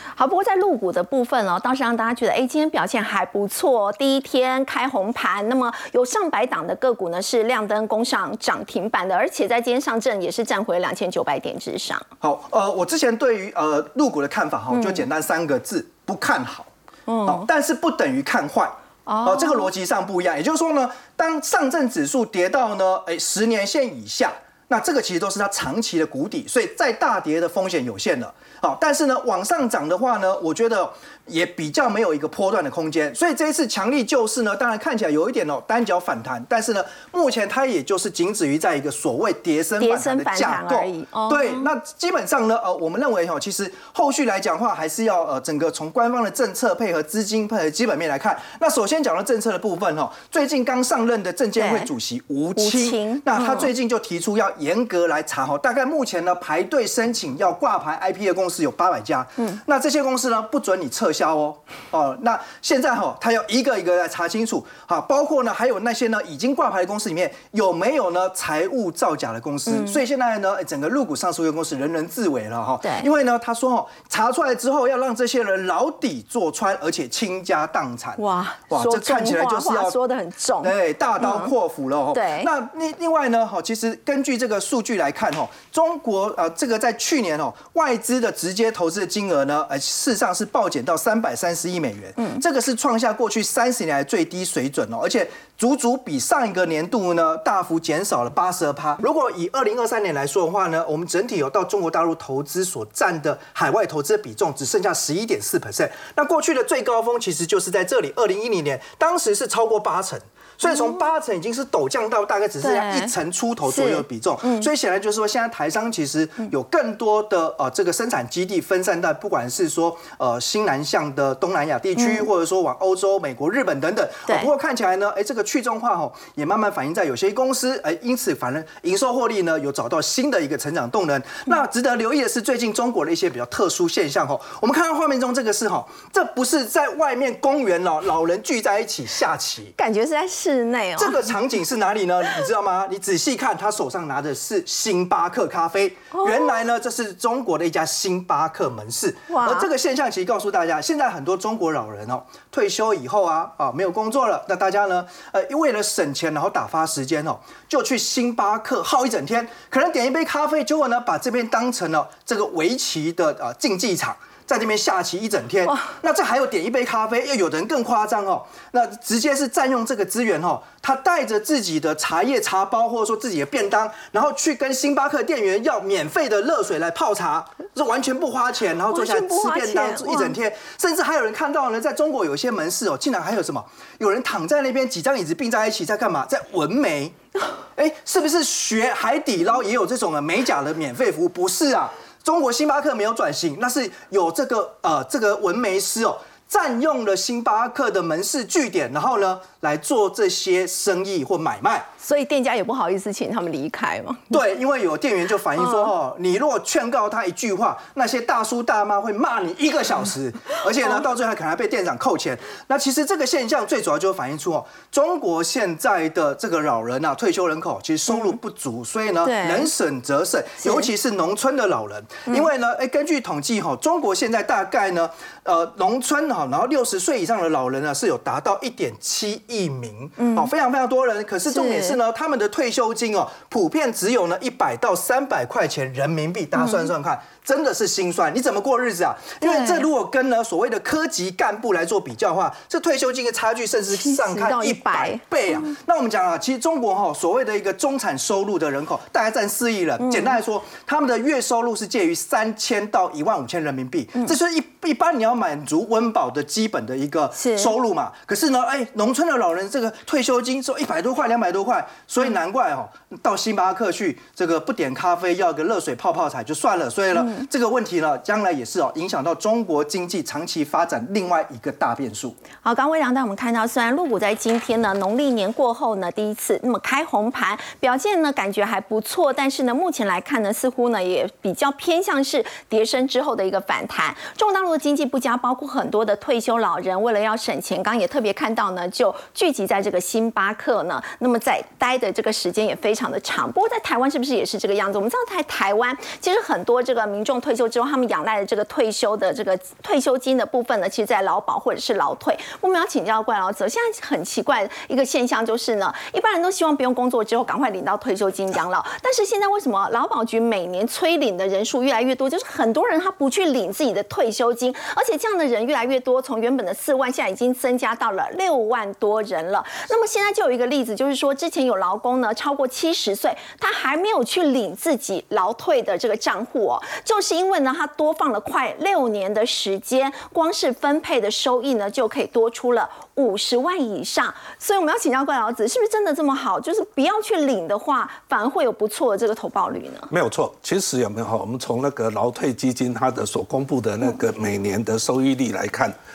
好，不过在入股的部分哦，倒是让大家觉得，哎，今天表现还不错，第一天开红盘，那么有上百档的个股呢是亮灯攻上涨停板的，而且在今天上证也是站回两千九百点之上。好，呃，我之前对于呃入股的看法哈，就简单三个字，不看好。哦，但是不等于看坏哦，这个逻辑上不一样。也就是说呢，当上证指数跌到呢，哎，十年线以下，那这个其实都是它长期的谷底，所以再大跌的风险有限了。好，但是呢，往上涨的话呢，我觉得。也比较没有一个波段的空间，所以这一次强力救市呢，当然看起来有一点哦单脚反弹，但是呢，目前它也就是仅止于在一个所谓跌升反弹的架构而已。对，那基本上呢，呃，我们认为哈，其实后续来讲话还是要呃整个从官方的政策配合资金配合基本面来看。那首先讲到政策的部分哈，最近刚上任的证监会主席吴清，那他最近就提出要严格来查哈，大概目前呢排队申请要挂牌 IP 的公司有八百家，嗯，那这些公司呢不准你撤。销哦。哦，那现在哈，他要一个一个来查清楚，好，包括呢，还有那些呢已经挂牌的公司里面有没有呢财务造假的公司，所以现在呢，整个入股上市公司人人自危了哈。对，因为呢，他说哈，查出来之后要让这些人牢底坐穿，而且倾家荡产。哇哇，这看起来就是要说的很重，对，大刀阔斧了。对，那另另外呢，哈，其实根据这个数据来看哈，中国呃，这个在去年哦，外资的直接投资的金额呢，呃，事实上是暴减到。三百三十亿美元，嗯，这个是创下过去三十年来最低水准哦，而且足足比上一个年度呢大幅减少了八十二趴。如果以二零二三年来说的话呢，我们整体有到中国大陆投资所占的海外投资的比重只剩下十一点四 percent。那过去的最高峰其实就是在这里，二零一零年，当时是超过八成。所以从八成已经是陡降到大概只剩下一成出头左右的比重，所以显然就是说，现在台商其实有更多的呃这个生产基地分散在不管是说呃新南向的东南亚地区，或者说往欧洲、美国、日本等等。不过看起来呢，哎，这个去中化哈也慢慢反映在有些公司，哎，因此反正营收获利呢有找到新的一个成长动能。那值得留意的是，最近中国的一些比较特殊现象哈，我们看到画面中这个是哈，这不是在外面公园哦，老人聚在一起下棋，感觉是在。室内哦。这个场景是哪里呢？你知道吗？你仔细看，他手上拿的是星巴克咖啡。原来呢，这是中国的一家星巴克门市。而这个现象其实告诉大家，现在很多中国老人哦，退休以后啊啊没有工作了，那大家呢，呃，为了省钱，然后打发时间哦，就去星巴克耗一整天，可能点一杯咖啡，结果呢，把这边当成了这个围棋的呃竞技场。在那边下棋一整天，那这还有点一杯咖啡，又有的人更夸张哦，那直接是占用这个资源哦，他带着自己的茶叶茶包或者说自己的便当，然后去跟星巴克店员要免费的热水来泡茶，是完全不花钱，然后坐下来吃便当一整天，甚至还有人看到呢，在中国有一些门市哦，竟然还有什么，有人躺在那边几张椅子并在一起在干嘛，在纹眉，哎，是不是学海底捞也有这种的美甲的免费服务？不是啊。中国星巴克没有转型，那是有这个呃这个纹眉师哦，占用了星巴克的门市据点，然后呢来做这些生意或买卖。所以店家也不好意思请他们离开嘛。对，因为有店员就反映说，哦，你如果劝告他一句话，那些大叔大妈会骂你一个小时，而且呢，到最后可能还被店长扣钱。那其实这个现象最主要就反映出哦，中国现在的这个老人啊，退休人口其实收入不足，所以呢，能省则省，尤其是农村的老人。因为呢，哎，根据统计哈，中国现在大概呢，呃，农村哈，然后六十岁以上的老人呢，是有达到一点七亿名，哦，非常非常多人。可是重点是。呢，他们的退休金哦，普遍只有呢一百到三百块钱人民币，大家算算看。真的是心酸，你怎么过日子啊？因为这如果跟呢所谓的科级干部来做比较的话，这退休金的差距甚至上看一百。倍啊！那我们讲啊，其实中国哈所谓的一个中产收入的人口大概占四亿人，简单来说，他们的月收入是介于三千到一万五千人民币，这是一一般你要满足温饱的基本的一个收入嘛。可是呢，哎，农村的老人这个退休金收一百多块、两百多块，所以难怪哦，到星巴克去这个不点咖啡，要个热水泡泡茶就算了。所以呢。这个问题呢，将来也是哦，影响到中国经济长期发展另外一个大变数。好，刚微良带我们看到，虽然陆股在今天呢，农历年过后呢，第一次那么开红盘，表现呢感觉还不错，但是呢，目前来看呢，似乎呢也比较偏向是跌升之后的一个反弹。中国大陆的经济不佳，包括很多的退休老人为了要省钱，刚刚也特别看到呢，就聚集在这个星巴克呢，那么在待的这个时间也非常的长。不过在台湾是不是也是这个样子？我们知道在台湾其实很多这个民众。退休之后，他们仰赖的这个退休的这个退休金的部分呢，其实，在劳保或者是劳退。我们要请教怪老者，现在很奇怪一个现象就是呢，一般人都希望不用工作之后赶快领到退休金养老，但是现在为什么劳保局每年催领的人数越来越多？就是很多人他不去领自己的退休金，而且这样的人越来越多，从原本的四万，现在已经增加到了六万多人了。那么现在就有一个例子，就是说之前有劳工呢，超过七十岁，他还没有去领自己劳退的这个账户哦，就是。是因为呢，他多放了快六年的时间，光是分配的收益呢，就可以多出了五十万以上。所以我们要请教怪老子，是不是真的这么好？就是不要去领的话，反而会有不错的这个投报率呢？没有错，其实有没有哈？我们从那个劳退基金它的所公布的那个每年的收益率来看，